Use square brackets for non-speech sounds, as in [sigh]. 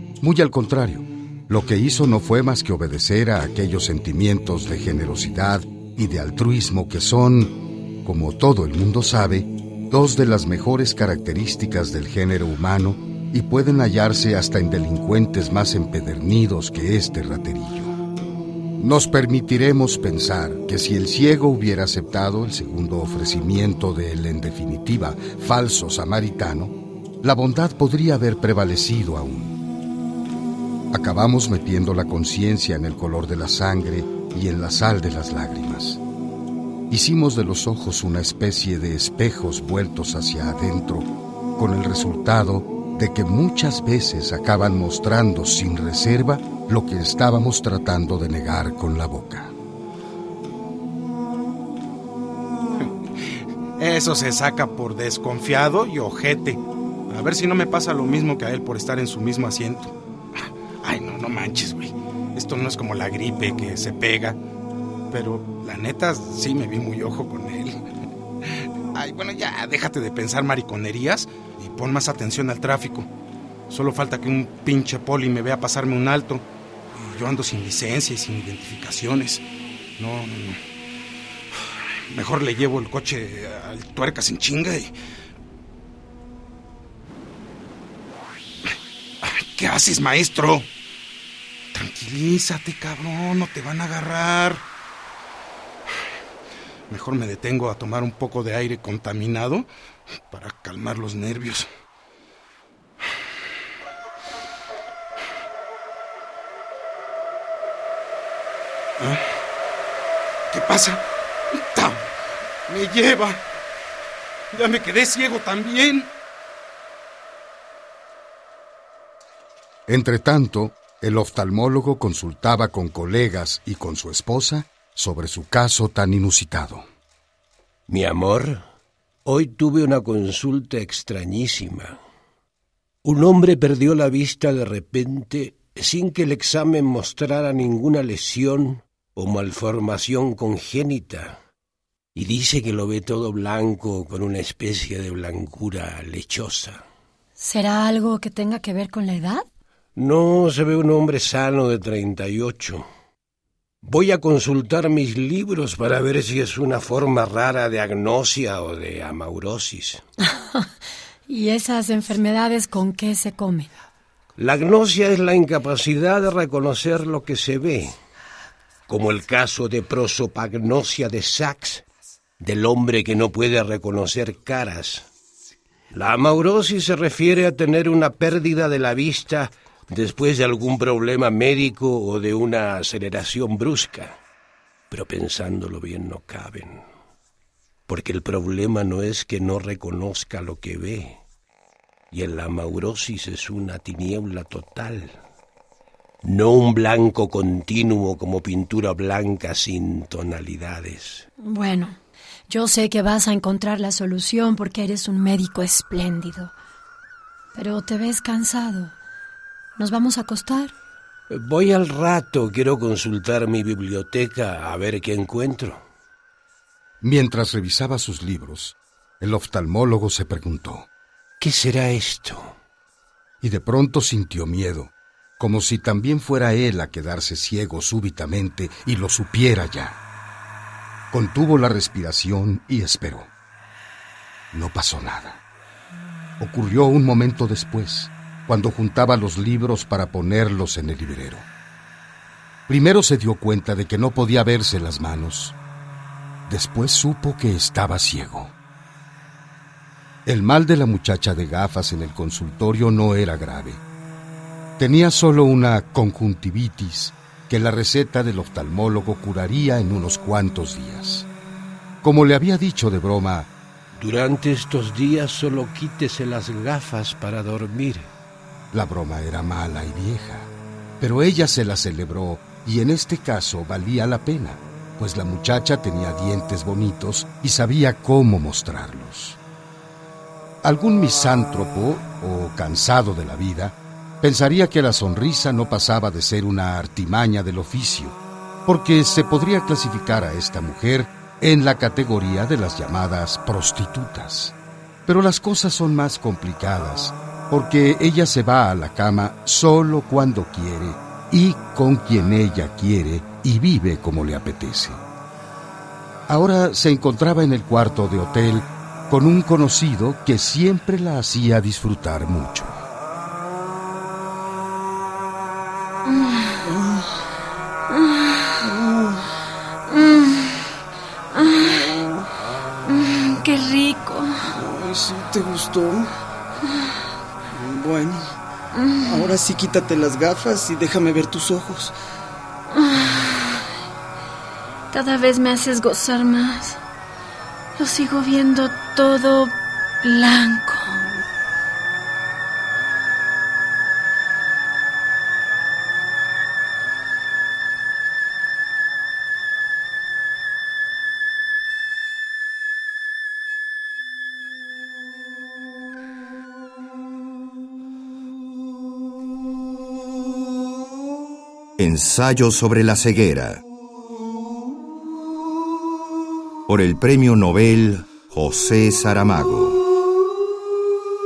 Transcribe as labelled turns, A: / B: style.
A: Muy al contrario, lo que hizo no fue más que obedecer a aquellos sentimientos de generosidad y de altruismo que son, como todo el mundo sabe, dos de las mejores características del género humano y pueden hallarse hasta en delincuentes más empedernidos que este raterillo. Nos permitiremos pensar que si el ciego hubiera aceptado el segundo ofrecimiento del, en definitiva, falso samaritano, la bondad podría haber prevalecido aún. Acabamos metiendo la conciencia en el color de la sangre y en la sal de las lágrimas. Hicimos de los ojos una especie de espejos vueltos hacia adentro, con el resultado de que muchas veces acaban mostrando sin reserva lo que estábamos tratando de negar con la boca.
B: Eso se saca por desconfiado y ojete. A ver si no me pasa lo mismo que a él por estar en su mismo asiento. Ay, no, no manches, güey. Esto no es como la gripe que se pega. Pero la neta sí me vi muy ojo con él. [laughs] Ay, bueno, ya déjate de pensar mariconerías y pon más atención al tráfico. Solo falta que un pinche poli me vea pasarme un alto. Y yo ando sin licencia y sin identificaciones. No, no, no. Mejor le llevo el coche al tuerca sin chinga y. ¿Qué haces, maestro? Tranquilízate, cabrón, no te van a agarrar. Mejor me detengo a tomar un poco de aire contaminado para calmar los nervios. ¿Eh? ¿Qué pasa? ¡Tam! ¡Me lleva! Ya me quedé ciego también.
A: Entre tanto, el oftalmólogo consultaba con colegas y con su esposa sobre su caso tan inusitado.
C: Mi amor, hoy tuve una consulta extrañísima. Un hombre perdió la vista de repente sin que el examen mostrara ninguna lesión o malformación congénita, y dice que lo ve todo blanco con una especie de blancura lechosa.
D: ¿Será algo que tenga que ver con la edad?
C: No, se ve un hombre sano de treinta y ocho. Voy a consultar mis libros para ver si es una forma rara de agnosia o de amaurosis. [laughs]
D: ¿Y esas enfermedades con qué se comen?
C: La agnosia es la incapacidad de reconocer lo que se ve, como el caso de prosopagnosia de Sachs, del hombre que no puede reconocer caras. La amaurosis se refiere a tener una pérdida de la vista después de algún problema médico o de una aceleración brusca. Pero pensándolo bien no caben. Porque el problema no es que no reconozca lo que ve. Y en la amaurosis es una tiniebla total. No un blanco continuo como pintura blanca sin tonalidades.
D: Bueno, yo sé que vas a encontrar la solución porque eres un médico espléndido. Pero te ves cansado. ¿Nos vamos a acostar?
C: Voy al rato, quiero consultar mi biblioteca a ver qué encuentro.
A: Mientras revisaba sus libros, el oftalmólogo se preguntó,
C: ¿qué será esto?
A: Y de pronto sintió miedo, como si también fuera él a quedarse ciego súbitamente y lo supiera ya. Contuvo la respiración y esperó. No pasó nada. Ocurrió un momento después cuando juntaba los libros para ponerlos en el librero. Primero se dio cuenta de que no podía verse las manos. Después supo que estaba ciego. El mal de la muchacha de gafas en el consultorio no era grave. Tenía solo una conjuntivitis que la receta del oftalmólogo curaría en unos cuantos días. Como le había dicho de broma,
C: durante estos días solo quítese las gafas para dormir.
A: La broma era mala y vieja, pero ella se la celebró y en este caso valía la pena, pues la muchacha tenía dientes bonitos y sabía cómo mostrarlos. Algún misántropo o cansado de la vida pensaría que la sonrisa no pasaba de ser una artimaña del oficio, porque se podría clasificar a esta mujer en la categoría de las llamadas prostitutas. Pero las cosas son más complicadas, porque ella se va a la cama solo cuando quiere y con quien ella quiere y vive como le apetece. Ahora se encontraba en el cuarto de hotel con un conocido que siempre la hacía disfrutar mucho.
E: ¡Qué rico!
F: ¿Sí te gustó? Ahora sí quítate las gafas y déjame ver tus ojos.
E: Cada vez me haces gozar más. Lo sigo viendo todo blanco.
G: Ensayo sobre la ceguera. Por el Premio Nobel José Saramago.